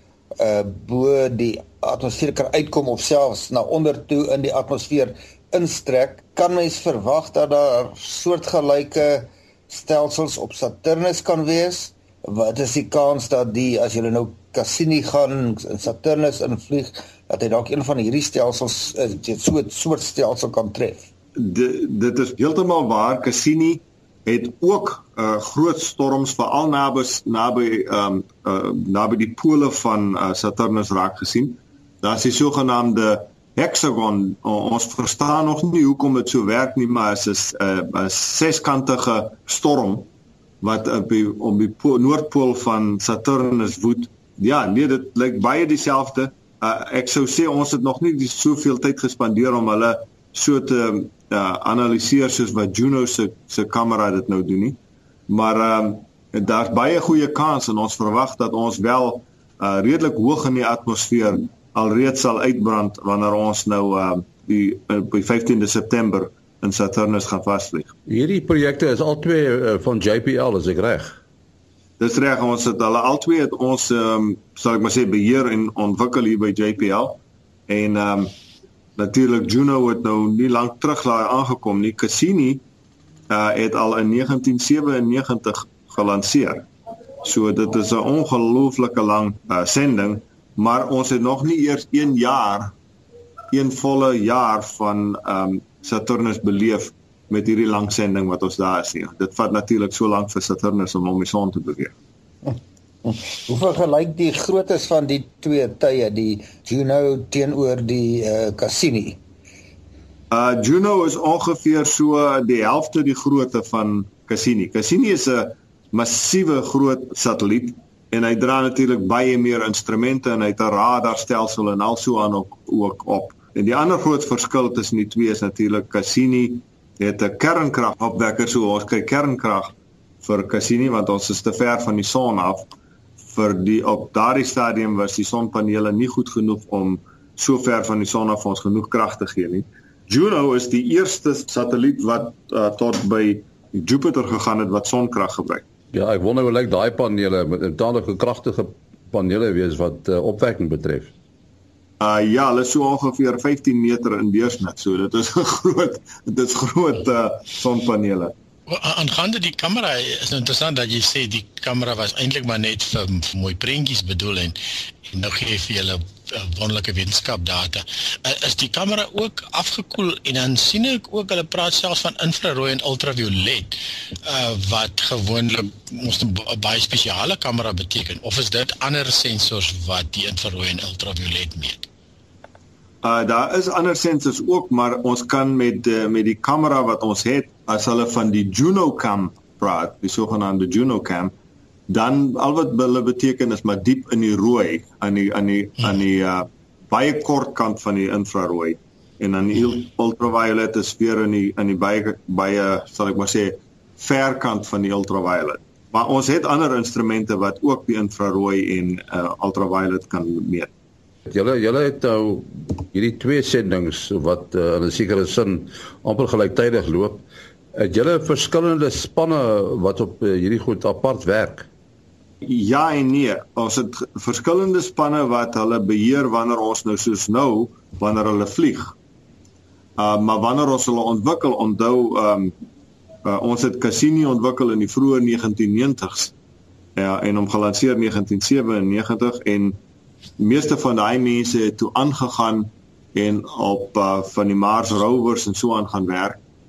uh bo die atmosfeer kan uitkom of selfs na onder toe in die atmosfeer instrek, kan mens verwag dat daar soortgelyke stelsels op Saturnus kan wees. Wat is die kans dat die as jy nou Cassini gaan in Saturnus invlieg, dat hy dalk een van hierdie stelsels uh, so 'n soort stelsel kan tref? De, dit is heeltemal waar Cassini het ook uh, groot storms veral naby naby um, uh, naby die pole van uh, Saturnus raak gesien. Daar's die sogenaamde hexagon. Ons verstaan nog nie hoekom dit so werk nie, maar dit is 'n uh, 'n seskantige storm wat op die om die noordpool van Saturnus woed. Ja, nee, dit lyk baie dieselfde. Uh, ek sou sê ons het nog nie soveel tyd gespandeer om hulle so te uh, analiseer soos wat Juno se se kamera dit nou doen nie. Maar ehm um, daar's baie goeie kans en ons verwag dat ons wel uh, redelik hoog in die atmosfeer alreeds sal uitbrand wanneer ons nou uh, die op die 15de September in Saturnus gaan vasvlieg. Hierdie projekte is al twee uh, van JPL as ek reg. Dis reg, ons het hulle al twee het ons um, sal ek maar sê beheer en ontwikkel hier by JPL en ehm um, natuurlik Juno het nou nie lank terug daar aangekom nie. Cassini uh het al in 1997 gelanseer. So dit is 'n ongelooflike lang uh sending, maar ons het nog nie eers 1 jaar een volle jaar van um Saturnus beleef met hierdie lang sending wat ons daar is nie. Dit vat natuurlik so lank vir Saturnus om om die son te beweeg. Hoe vergelyk die groottes van die twee tye, die Juno teenoor die uh, Cassini? Uh Juno is ongeveer so die helfte die grootte van Cassini. Cassini is 'n massiewe groot satelliet en hy dra natuurlik baie meer instrumente en hy het 'n radarstelsel en also aan ook, ook op. En die ander groot verskil tussen die twee is natuurlik Cassini het 'n kernkragopwekker so ons kry kernkrag vir Cassini want ons is te ver van die son af vir die op daardie stadium was die sonpanele nie goed genoeg om so ver van die son af ons genoeg krag te gee nie. Juno is die eerste satelliet wat uh, tot by Jupiter gegaan het wat sonkrag gebruik. Ja, ek wonder hoe lyk daai panele met 'n taanlike kragtige panele wees wat uh, opwekking betref. Uh ja, hulle is so ongeveer 15 meter in deursnit, so dit is 'n groot dit is groot uh, sonpanele. Aangaande die kamera is interessant dat jy sê die kamera was eintlik maar net vir, vir mooi prentjies bedoel en, en nou gee vir julle uh, wonderlike wetenskap data. Uh, is die kamera ook afgekoel en dan sien ek ook hulle praat selfs van infrarooi en ultraviolet uh, wat gewoonlik ons 'n baie spesiale kamera beteken of is dit ander sensors wat die infrarooi en ultraviolet meet? Uh daar is ander sensors ook, maar ons kan met uh, met die kamera wat ons het, as hulle van die Juno cam praat, die sogenaamde Juno cam, dan al wat hulle beteken is maar diep in die rooi aan die aan die aan die uh, baie kort kant van die infrarooi en dan die ultraviolet is weer in die in die baie baie sal ek maar sê ver kant van die ultraviolet. Maar ons het ander instrumente wat ook die infrarooi en uh, ultraviolet kan meet. Julle julle het nou hierdie twee sendings wat uh, in 'n sekere sin amper gelyktydig loop. Het julle verskillende spanne wat op uh, hierdie goed apart werk? Ja en nee. Ons het verskillende spanne wat hulle beheer wanneer ons nou soos nou wanneer hulle vlieg. Uh maar wanneer ons hulle ontwikkel, onthou um uh, ons het Cassini ontwikkel in die vroeë 1990s. Ja, en hom gelanseer 1997 en meeste van daai mense het toe aangegaan en op uh, van die Mars rovers en so aan gaan werk.